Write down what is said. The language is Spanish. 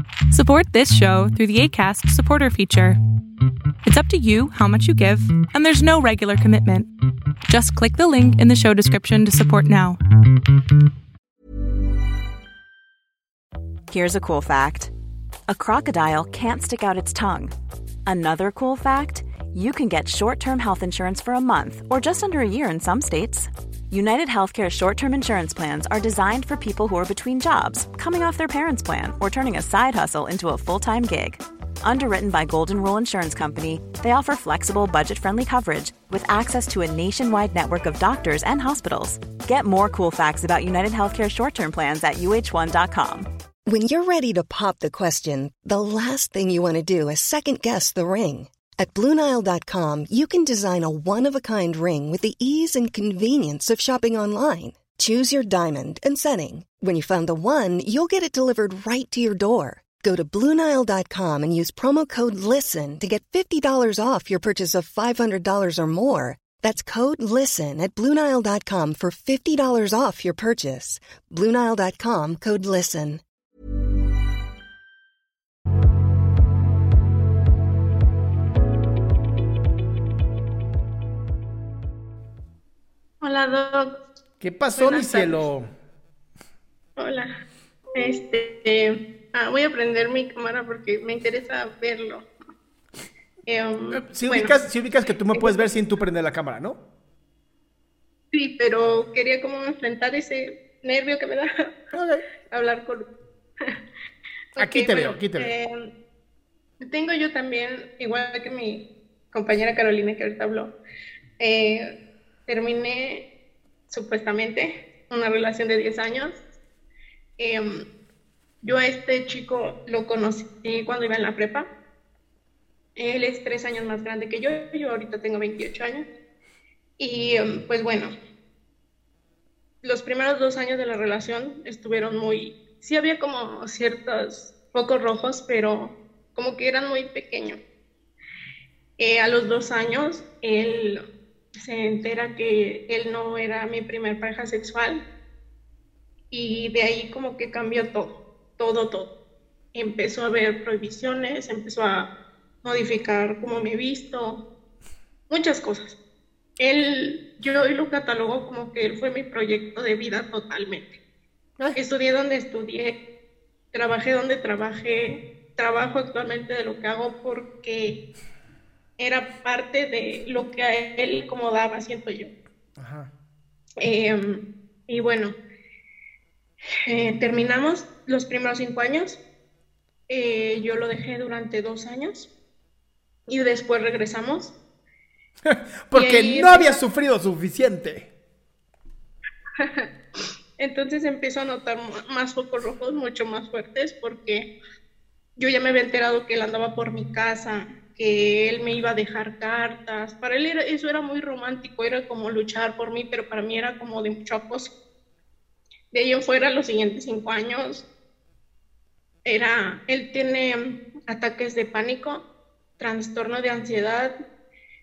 Support this show through the ACAST supporter feature. It's up to you how much you give, and there's no regular commitment. Just click the link in the show description to support now. Here's a cool fact a crocodile can't stick out its tongue. Another cool fact you can get short term health insurance for a month or just under a year in some states. United Healthcare short term insurance plans are designed for people who are between jobs, coming off their parents' plan, or turning a side hustle into a full time gig. Underwritten by Golden Rule Insurance Company, they offer flexible, budget friendly coverage with access to a nationwide network of doctors and hospitals. Get more cool facts about United Healthcare short term plans at uh1.com. When you're ready to pop the question, the last thing you want to do is second guess the ring. At Bluenile.com, you can design a one of a kind ring with the ease and convenience of shopping online. Choose your diamond and setting. When you find the one, you'll get it delivered right to your door. Go to Bluenile.com and use promo code LISTEN to get $50 off your purchase of $500 or more. That's code LISTEN at Bluenile.com for $50 off your purchase. Bluenile.com code LISTEN. Hola, Doc. ¿Qué pasó, Buenas mi cielo? Hola. Este, ah, voy a prender mi cámara porque me interesa verlo. Em, Eh, Si, bueno, ubicas, si ubicas que tú me puedes ver sin tú prender la cámara, ¿no? Sí, pero quería como enfrentar ese nervio que me da hablar con... Aquí te veo, aquí te veo. em, tengo yo también, igual que mi compañera Carolina que ahorita habló, eh, terminé supuestamente una relación de 10 años. Em, yo a este chico lo conocí cuando iba en la prepa. Él es tres años más grande que yo, yo ahorita tengo 28 años. Y em, pues bueno, los primeros dos años de la relación estuvieron muy, sí había como ciertos focos rojos, pero como que eran muy pequeños. Eh, a los dos años, él se entera que él no era mi primer pareja sexual y de ahí como que cambió todo, todo, todo. Empezó a haber prohibiciones, empezó a modificar cómo me he visto, muchas cosas. Él, yo hoy lo catalogo como que él fue mi proyecto de vida totalmente. Estudié donde estudié, trabajé donde trabajé, trabajo actualmente de lo que hago porque era parte de lo que a él como daba, siento yo. Ajá. Eh, y bueno, eh, terminamos los primeros cinco años. Eh, yo lo dejé durante dos años y después regresamos. Porque ahí no había sufrido suficiente. Entonces empiezo a notar más focos rojos mucho más fuertes porque yo ya me había enterado que él andaba por mi casa, que él me iba a dejar cartas. Para él era- eso era muy romántico, era como luchar por mí, pero para mí era como de mucho acoso. De ahí en fuera, los siguientes cinco años, era, él tiene ataques de pánico, trastorno de ansiedad